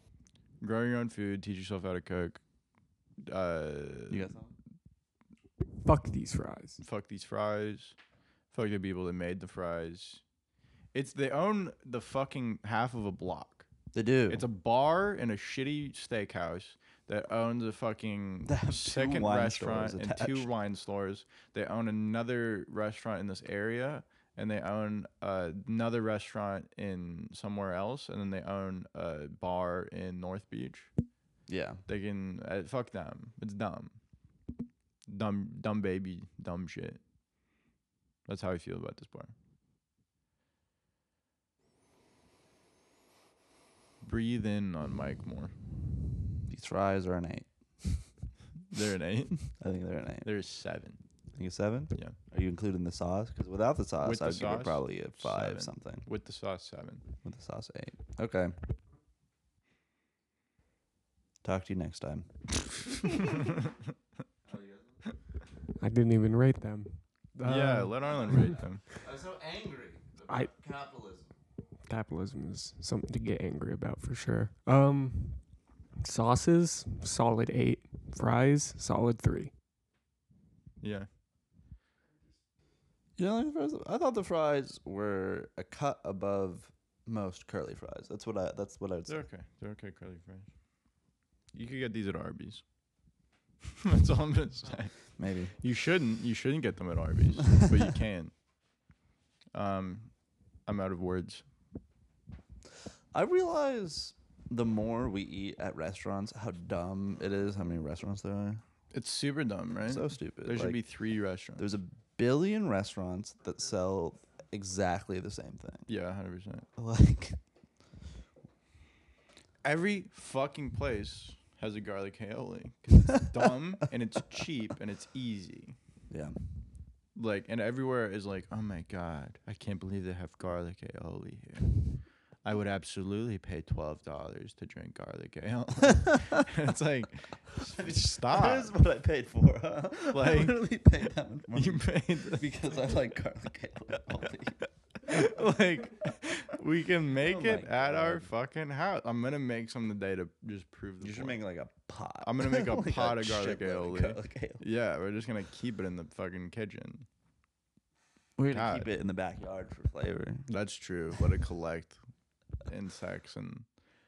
Grow your own food. Teach yourself how to cook. Uh, You got something? Fuck these fries. fuck these fries. Fuck the people that made the fries. It's they own the fucking half of a block. They do. It's a bar and a shitty steakhouse that owns a fucking They have two second wine restaurant stores and two attached. wine stores. They own another restaurant in this area, and they own uh, another restaurant in somewhere else, and then they own a bar in North Beach. yeah. They can uh, fuck them. It's dumb, dumb, dumb baby, dumb shit. That's how I feel about this bar. Breathe in on Mike more. These fries are an eight. They're an eight. I think they're an eight. They're a seven. I think a seven. Yeah. Are you including the sauce? Because without the sauce, With the I'd give sauce, it probably a five seven. something. With the sauce, seven. With the sauce, eight. Okay. Talk to you next time. I didn't even rate them. yeah, Um, let Arlen rate them. I'm so angry I- capitalism. capitalism is something to get angry about for sure. Um, sauces, solid eight. Fries, solid three. Yeah. You don't like the fries? I thought the fries were a cut above most curly fries. That's what I. That's what I would say. They're okay. They're okay, curly fries. You could get these at Arby's. That's all I'm gonna say. Maybe. You shouldn't. You shouldn't get them at Arby's, but you can. Um, I'm out of words. I realize the more we eat at restaurants, how dumb it is. How many restaurants there are? It's super dumb, right? So stupid. there should Like, be three restaurants. There's a billion restaurants that sell exactly the same thing. yeah, hundred percent. Like, Every fucking place has a garlic aioli because it's dumb and it's cheap and it's easy. yeah. Like, and everywhere is like, oh my god, I can't believe they have garlic aioli here. I would absolutely pay twelve dollars to drink garlic aioli. and it's like, stop. Here's what I paid for. Huh? I Like- literally paid that much money You paid because I like garlic aioli. like we can make Oh my it at our God. fucking house. I'm gonna make some today to just prove the You should point. make like a pot. I'm gonna make a Like pot of garlic shitload aioli. of garlic aioli. yeah, we're just gonna keep it in the fucking kitchen. We're gonna God. keep it in the backyard for flavor. That's true. Let it collect insects and